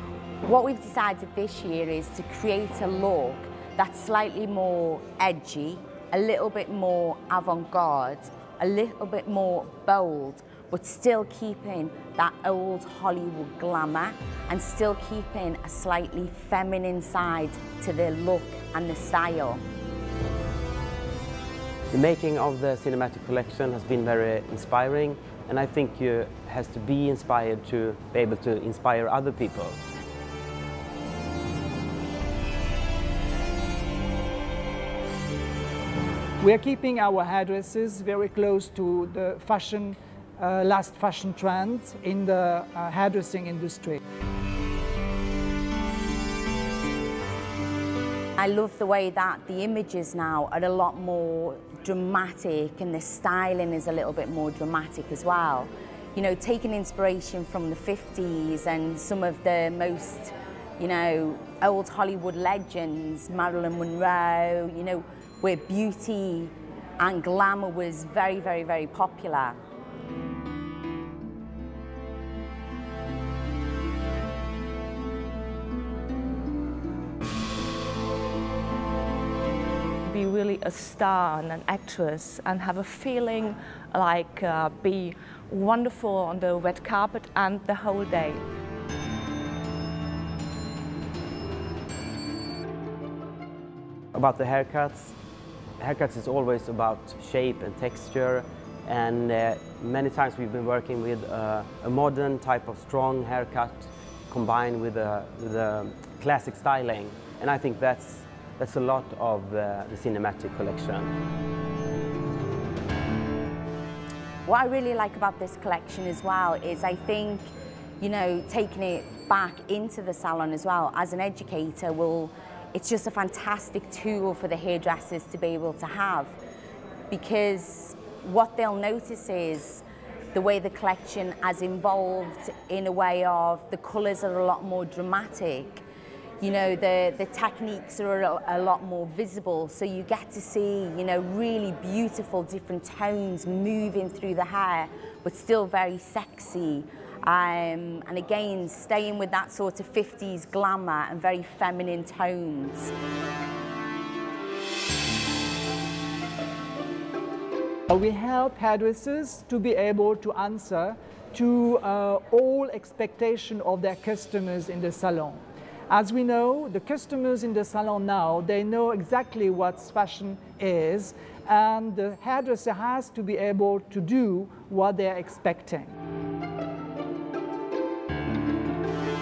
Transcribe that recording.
What we've decided this year is to create a look that's slightly more edgy, a little bit more avant-garde, a little bit more bold, but still keeping that old Hollywood glamour and still keeping a slightly feminine side to the look and the style. The making of the cinematic collection has been very inspiring and I think you has to be inspired to be able to inspire other people. We are keeping our hairdressers very close to the fashion, uh, last fashion trends in the uh, hairdressing industry. I love the way that the images now are a lot more dramatic and the styling is a little bit more dramatic as well. You know, taking inspiration from the 50s and some of the most, you know, old Hollywood legends, Marilyn Monroe, you know, where beauty and glamour was very, very, very popular. Be really a star and an actress and have a feeling like uh, be wonderful on the red carpet and the whole day. About the haircuts, haircuts is always about shape and texture and uh, many times we've been working with uh, a modern type of strong haircut combined with a, with a classic styling and I think that's that's a lot of uh, the cinematic collection. What I really like about this collection as well is I think, you know, taking it back into the salon as well as an educator will, it's just a fantastic tool for the hairdressers to be able to have because what they'll notice is the way the collection has evolved in a way of the colours are a lot more dramatic you know, the, the techniques are a, lot more visible. So you get to see, you know, really beautiful different tones moving through the hair, but still very sexy. Um, and again, staying with that sort of 50s glamour and very feminine tones. We help hairdressers to be able to answer to uh, all expectation of their customers in the salon. As we know, the customers in the salon now, they know exactly what fashion is, and the hairdresser has to be able to do what they're expecting.